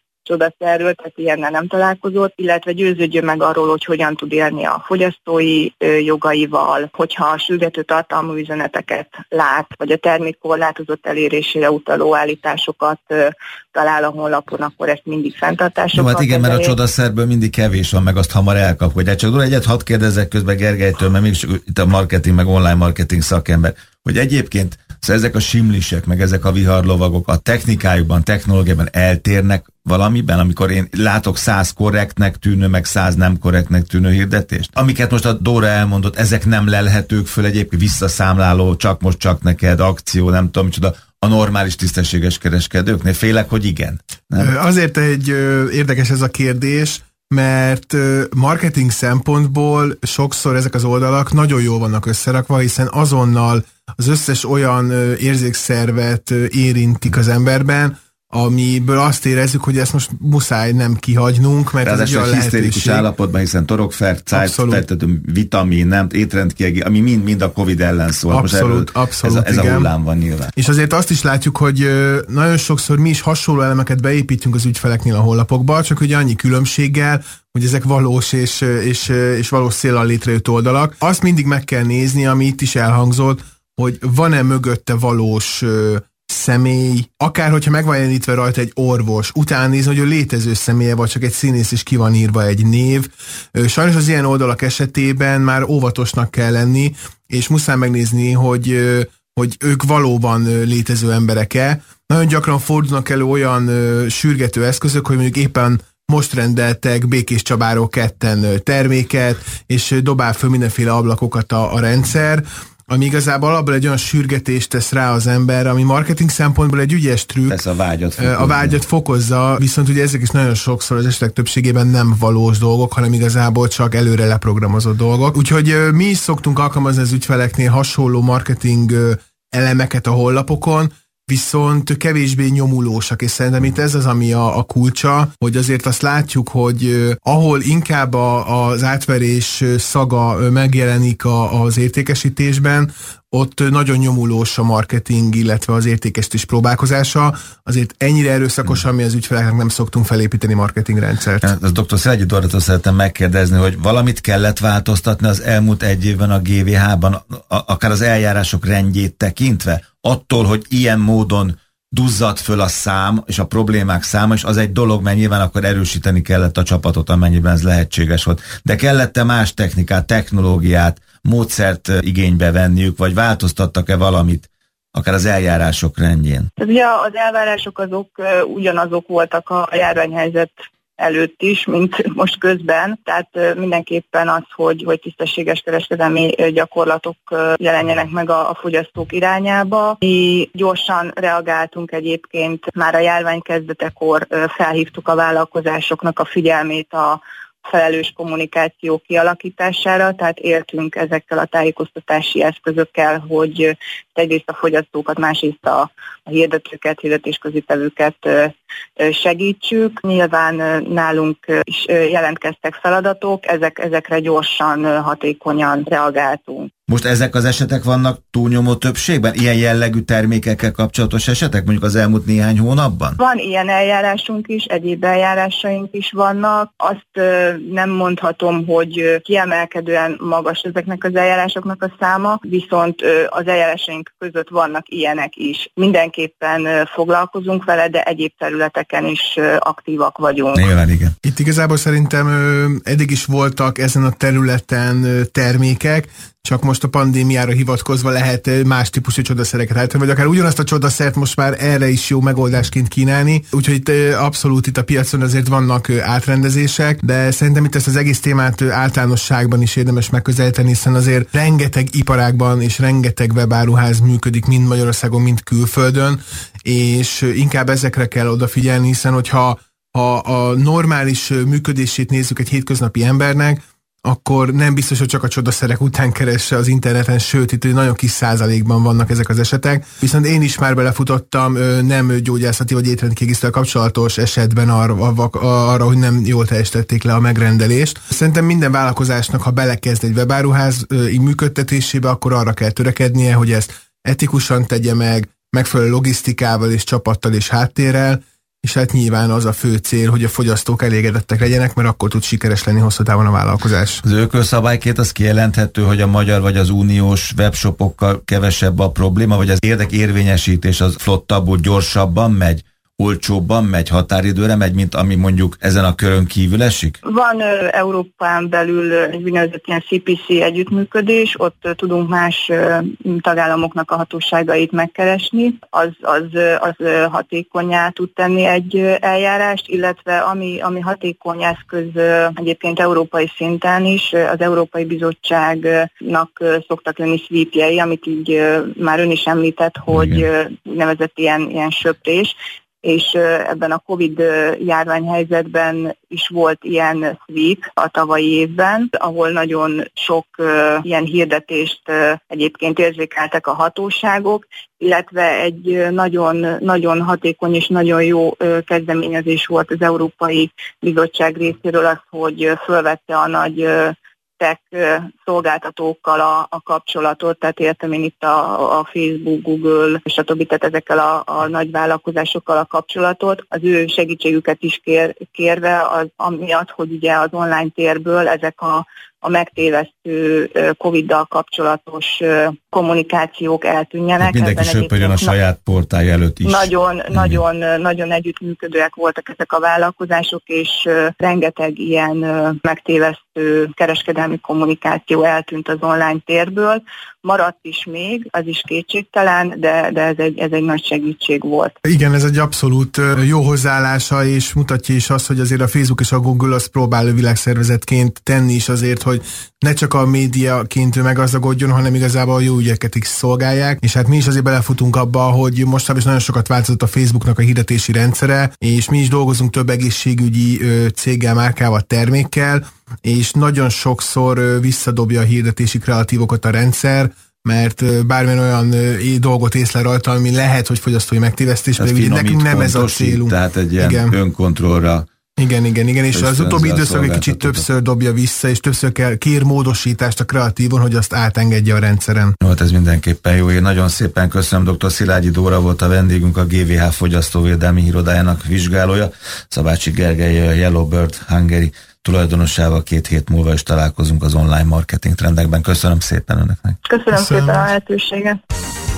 csodaszerről, tehát ilyennel nem találkozott, illetve győződjön meg arról, hogy hogyan tud élni a fogyasztói jogaival, hogyha a sürgető tartalmú üzeneteket lát, vagy a termék korlátozott elérésére utaló állításokat talál a honlapon, akkor ezt mindig fenntartásokat. Jó, hát igen, mert a csodaszerből mindig kevés van, meg azt hamar elkapkodják. Csak egyet hadd kérdezzek közben Gergelytől, mert mégis itt a marketing, meg online marketing szakember, hogy egyébként Szóval ezek a simlisek, meg ezek a viharlovagok a technikájukban, technológiában eltérnek valamiben, amikor én látok száz korrektnek tűnő, meg száz nem korrektnek tűnő hirdetést. Amiket most a Dóra elmondott, ezek nem lelhetők föl egyébként visszaszámláló, csak most csak neked, akció, nem tudom, micsoda, a normális tisztességes kereskedőknél? Félek, hogy igen. Nem? Azért egy érdekes ez a kérdés, mert marketing szempontból sokszor ezek az oldalak nagyon jól vannak összerakva, hiszen azonnal az összes olyan érzékszervet érintik az emberben, amiből azt érezzük, hogy ezt most muszáj nem kihagynunk, mert Ráadásul ez egy hisztérikus állapotban, hiszen torokfert, cájt, vitamin, nem, étrendkiegé, ami mind-mind a Covid ellen szól. Abszolút, abszolút, ez, a, ez a hullám van nyilván. És azért azt is látjuk, hogy nagyon sokszor mi is hasonló elemeket beépítünk az ügyfeleknél a honlapokba, csak hogy annyi különbséggel, hogy ezek valós és, és, és valós széllal létrejött oldalak. Azt mindig meg kell nézni, ami itt is elhangzott, hogy van-e mögötte valós személy, akár hogyha meg van jelenítve rajta egy orvos, utána nézni, hogy a létező személye, vagy csak egy színész is ki van írva egy név. Sajnos az ilyen oldalak esetében már óvatosnak kell lenni, és muszáj megnézni, hogy, hogy ők valóban létező emberek-e. Nagyon gyakran fordulnak elő olyan sürgető eszközök, hogy mondjuk éppen most rendeltek Békés Csabáról ketten terméket, és dobál föl mindenféle ablakokat a, a rendszer, ami igazából abból egy olyan sürgetést tesz rá az ember, ami marketing szempontból egy ügyes trükk. Ez a vágyat fokozza. A vágyat fokozza, viszont ugye ezek is nagyon sokszor az esetek többségében nem valós dolgok, hanem igazából csak előre leprogramozott dolgok. Úgyhogy mi is szoktunk alkalmazni az ügyfeleknél hasonló marketing elemeket a hollapokon, viszont kevésbé nyomulósak, és szerintem itt ez az, ami a, a kulcsa, hogy azért azt látjuk, hogy ahol inkább a, az átverés szaga megjelenik a, az értékesítésben, ott nagyon nyomulós a marketing, illetve az értékesítés próbálkozása. Azért ennyire erőszakos, ami az ügyfeleknek nem szoktunk felépíteni marketingrendszert. Az dr. Szelgyi Dorától szeretem megkérdezni, hogy valamit kellett változtatni az elmúlt egy évben a GVH-ban, akár az eljárások rendjét tekintve? Attól, hogy ilyen módon duzzadt föl a szám és a problémák száma, és az egy dolog, mert nyilván akkor erősíteni kellett a csapatot, amennyiben ez lehetséges volt. De kellett-e más technikát, technológiát, módszert igénybe venniük, vagy változtattak-e valamit akár az eljárások rendjén? Ugye az elvárások azok ugyanazok voltak a járványhelyzet előtt is, mint most közben. Tehát mindenképpen az, hogy, hogy tisztességes kereskedelmi gyakorlatok jelenjenek meg a, a fogyasztók irányába. Mi gyorsan reagáltunk egyébként, már a járvány kezdetekor felhívtuk a vállalkozásoknak a figyelmét a, felelős kommunikáció kialakítására, tehát éltünk ezekkel a tájékoztatási eszközökkel, hogy egyrészt a fogyasztókat, másrészt a, a hirdetőket, hirdetésközítevőket segítsük. Nyilván nálunk is jelentkeztek feladatok, ezek, ezekre gyorsan, hatékonyan reagáltunk. Most ezek az esetek vannak túlnyomó többségben? Ilyen jellegű termékekkel kapcsolatos esetek mondjuk az elmúlt néhány hónapban? Van ilyen eljárásunk is, egyéb eljárásaink is vannak. Azt nem mondhatom, hogy kiemelkedően magas ezeknek az eljárásoknak a száma, viszont az eljárásaink között vannak ilyenek is. Mindenképpen foglalkozunk vele, de egyéb területeken is aktívak vagyunk. Nyilván igen. Itt igazából szerintem eddig is voltak ezen a területen termékek, csak most most a pandémiára hivatkozva lehet más típusú csodaszereket állítani, vagy akár ugyanazt a csodaszert most már erre is jó megoldásként kínálni. Úgyhogy itt abszolút itt a piacon azért vannak átrendezések, de szerintem itt ezt az egész témát általánosságban is érdemes megközelíteni, hiszen azért rengeteg iparágban és rengeteg webáruház működik mind Magyarországon, mind külföldön, és inkább ezekre kell odafigyelni, hiszen hogyha ha a normális működését nézzük egy hétköznapi embernek, akkor nem biztos, hogy csak a csodaszerek után keresse az interneten, sőt, itt nagyon kis százalékban vannak ezek az esetek. Viszont én is már belefutottam nem gyógyászati vagy étrendkiegészítővel kapcsolatos esetben arra, arra, hogy nem jól teljesítették le a megrendelést. Szerintem minden vállalkozásnak, ha belekezd egy webáruház működtetésébe, akkor arra kell törekednie, hogy ezt etikusan tegye meg, megfelelő logisztikával és csapattal és háttérrel, és hát nyilván az a fő cél, hogy a fogyasztók elégedettek legyenek, mert akkor tud sikeres lenni hosszú távon a vállalkozás. Az ökölszabályként az kijelenthető, hogy a magyar vagy az uniós webshopokkal kevesebb a probléma, vagy az érdekérvényesítés az flottabbul, gyorsabban megy, olcsóbban megy, határidőre megy, mint ami mondjuk ezen a körön kívül esik? Van ö, Európán belül egy úgynevezett ilyen CPC együttműködés, ott ö, tudunk más ö, tagállamoknak a hatóságait megkeresni, az, az, az hatékonyá tud tenni egy eljárást, illetve ami, ami hatékony eszköz egyébként európai szinten is, az Európai Bizottságnak szoktak lenni sweepjei, amit így már ön is említett, hogy Igen. nevezett ilyen, ilyen söprés, és ebben a Covid járványhelyzetben is volt ilyen sweep a tavalyi évben, ahol nagyon sok ilyen hirdetést egyébként érzékeltek a hatóságok, illetve egy nagyon, nagyon hatékony és nagyon jó kezdeményezés volt az Európai Bizottság részéről az, hogy fölvette a nagy tech szolgáltatókkal a, a kapcsolatot, tehát értem én itt a, a Facebook, Google, és a többi, tehát ezekkel a, a nagy vállalkozásokkal a kapcsolatot, az ő segítségüket is kér, kérve, az, amiatt, hogy ugye az online térből ezek a a megtévesztő Covid-dal kapcsolatos kommunikációk eltűnjenek. Hát mindenki söpörjön a saját portája előtt is. Nagyon, Igen. nagyon, nagyon együttműködőek voltak ezek a vállalkozások, és rengeteg ilyen megtévesztő kereskedelmi kommunikáció eltűnt az online térből. Maradt is még, az is kétségtelen, de, de ez, egy, ez egy nagy segítség volt. Igen, ez egy abszolút jó hozzáállása, és mutatja is azt, hogy azért a Facebook és a Google az próbál világszervezetként tenni is azért, hogy ne csak a médiaként meggazdagodjon, hanem igazából a jó ügyeket is szolgálják, és hát mi is azért belefutunk abba, hogy mostanában is nagyon sokat változott a Facebooknak a hirdetési rendszere, és mi is dolgozunk több egészségügyi céggel, márkával, termékkel, és nagyon sokszor visszadobja a hirdetési kreatívokat a rendszer, mert bármilyen olyan dolgot észle rajta, ami lehet, hogy fogyasztói megtévesztés, de nekünk nem ez a célunk. Tehát egy ilyen Igen. önkontrollra igen, igen, igen, és az utóbbi időszak egy kicsit többször dobja vissza, és többször kell, kér módosítást a kreatívon, hogy azt átengedje a rendszeren. Jó, hát ez mindenképpen jó. Én nagyon szépen köszönöm, dr. Szilágyi Dóra volt a vendégünk, a GVH fogyasztóvédelmi irodájának vizsgálója, Szabácsi Gergely, Yellowbird Hungary tulajdonossával két hét múlva is találkozunk az online marketing trendekben. Köszönöm szépen önöknek. Köszönöm, Köszönöm. szépen a lehetőséget.